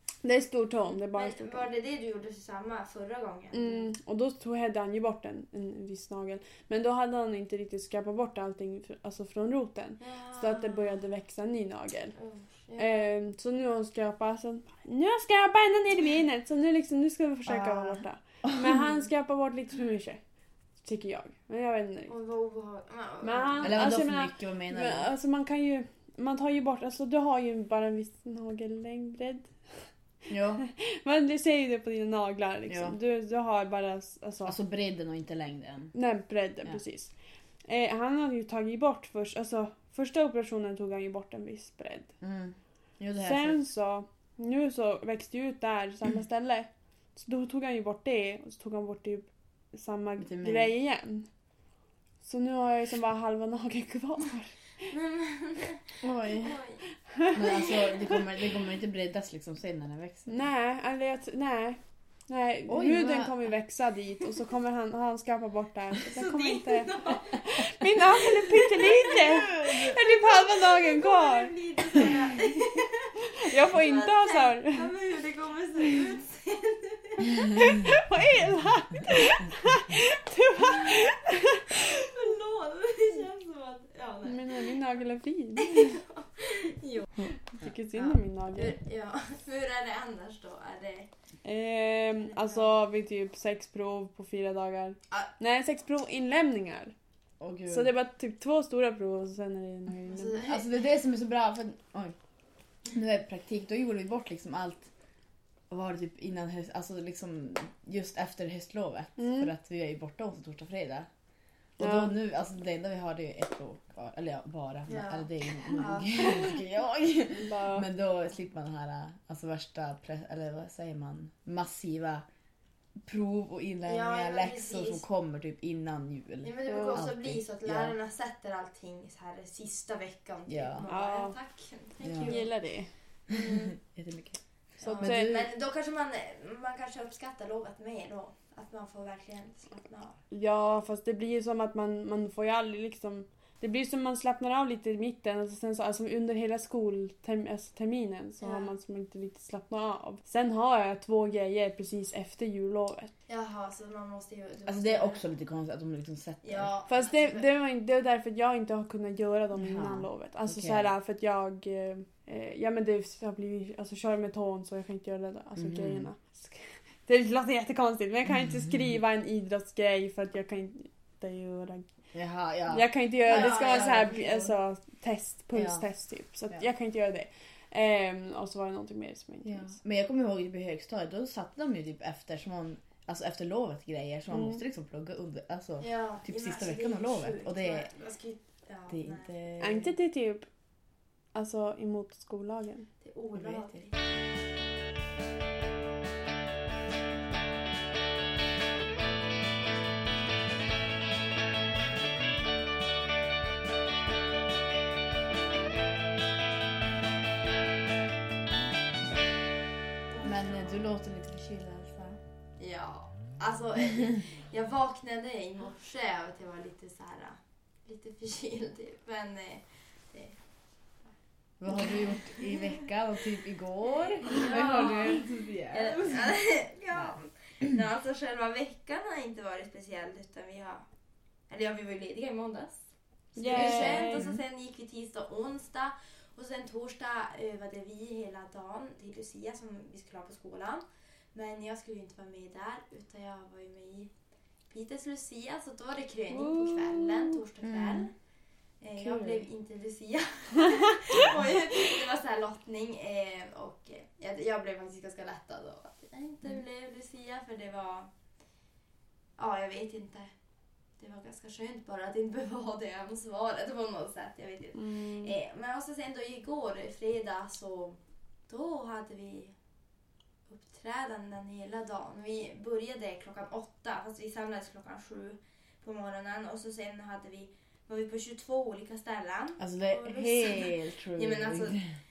Det är stor tån, det är bara en stor Men tå. var det det du gjorde samma förra gången? Mm, och då tog hade han ju bort en, en viss nagel. Men då hade han inte riktigt skrapat bort allting fr- alltså från roten. Ja. Så att det började växa en ny nagel. Usch, ja. Ehm, så nu har hon skrapat. Så nu har jag skrapat ända ner i benet. Så nu, liksom, nu ska vi försöka vara Ah. borta. Men han skrapar bort lite för mycket. Tycker jag. Men jag vet inte. riktigt. Oj, vad obehagligt. Men han, Eller vadå alltså, jag för menar, mycket? Vad menar men, du? alltså man kan ju... Man tar ju bort, alltså du har ju bara en viss nagellängd, bredd. Ja, Men du ser ju det på dina naglar liksom. Ja. Du, du har bara alltså, alltså bredden och inte längden. Nej, bredden, Ja. precis. Eh, han hade ju tagit bort först, alltså första operationen tog han ju bort en viss bredd. Mm. Jo, det här är Sen så, nu så växte ju ut där, samma ställe. Så då tog han ju bort det och så tog han bort typ samma Lite mer. grej igen. Så nu har jag ju som bara halva nageln kvar. Oj. Oj. Men alltså det kommer, det kommer inte breddas liksom sen när den växer. nej, eller jag, t- nej. Nej, Oj, huden vad- kommer ju växa dit och så kommer han, han skrapa bort där. Så Så jag kommer din inte... dag Min nagel är typ pytteliten! Det är typ halva nageln kommer kvar. bli lite så här- Jag får inte ha såhär... Ja, men hur det kommer se ut sen. Vad elakt! Förlåt, men det känns som att... Ja, nej. Men min nagel är fin. Jo. Jag tycker synd om min Eh, nagel. Hur, ja. hur är det annars då? Är det... Ehm, alltså vi typ sex prov på fyra dagar. Ah. Nej, sex prov inlämningar. Åh, gud. Så det var typ två stora prov och sen är det Alltså, nagelinlämning. Alltså det är det som är så bra. För, oj. Nu är det praktik, då gjorde vi bort liksom allt. Vad Var det typ innan höst, alltså liksom just efter höstlovet. Mm. För att vi är ju borta också torsdag, fredag. Och Ja. då nu, alltså det enda vi har det är ju ett prov kvar. Eller ja, bara. men- Ja. Eller det är ju Ja. nog, tycker jag. Bara, Men då slipper man den här alltså värsta, press, eller vad säger man, massiva prov och inlärningar, Ja, ja, läxor som precis. kommer typ innan Ja, jul. men det brukar också Alltid. bli så att Ja. lärarna sätter allting så här sista veckan. Typ. Ja. Man Ja. Bara, ja. Tack. Tack Ja. jag you." gillar det. Mm. Jättemycket. Så Ja. att, men, Men du- då kanske man, man kanske uppskattar lovet mer då. Att man får verkligen slappna av. Ja, fast det blir ju som att man, man får ju aldrig liksom Det blir som man slappnar av lite i mitten och sen så, alltså under hela skolterminen alltså terminen, så Ja. har man som inte riktigt slappnat av. Sen har jag två grejer precis efter jullovet. Jaha, så man måste ju... du Alltså det är måste- också lite konstigt att de liksom sätter. Ja. Fast det, det, var, in- det var därför att jag inte har kunnat göra dem Jaha. innan lovet. Alltså Okej. så här för att jag... eh, eh, Ja men det har blivit... Alltså kör med tån så jag kan inte göra det där. Alltså Mhm. grejerna. Det låter jättekonstigt men jag kan inte skriva en idrottsgrej för att jag kan inte göra... Jaha, ja. Jag kan inte göra... Ja, det ska ja, vara ja, så här, jag förstår. alltså test, pulstest typ. Så att Ja. jag kan inte göra det. Ehm, och så var det någonting mer som jag inte Ja. minns. Men jag kommer ihåg typ i högstadiet, då satte de ju typ efter, som man, alltså efter lovet grejer som man Mm. måste liksom plugga under. Alltså, Ja, Typ men sista alltså, det är veckan av ju lovet, sjukt. och det är- Man ska ju- ja, det är nej. inte... Är inte det typ... Alltså emot skollagen? Det är olagligt. Men eh, du låter lite förkyld Alfa. Ja. Alltså, jag vaknade i morse av att jag var lite så här, lite förkyld typ. Men eh, Vad har du gjort i veckan och typ igår? Ja. Vad har du gjort? ja. Nej, alltså själva veckan har inte varit speciell utan vi har... Eller ja, vi var ju lediga i måndags. Så det alltså. Yay. var skönt. Och så sen gick vi tisdag och onsdag. Och sen torsdag övade vi hela dagen till Lucia som vi skulle ha på skolan. Men jag skulle ju inte vara med där utan jag var ju med i Peters Lucia så då var det kröning på Ooh. kvällen, torsdag kväll. Mm. Eh, Jag Kul. blev inte Lucia. och jag, det var så här lottning eh, och eh, jag, jag blev faktiskt ganska lättad av att jag inte blev Lucia för det var... Ja, jag vet inte. Det var ganska skönt bara att inte behöva ha det ansvaret på något sätt. Jag vet inte. Mm. Eh, men också sen då igår, fredag, så då hade vi uppträdanden hela dagen. Vi började klockan åtta, fast vi samlades klockan sju på morgonen och så sen hade vi, var vi på 22 olika ställen. Alltså det Och är russin. helt sjukt. Ja, men alltså,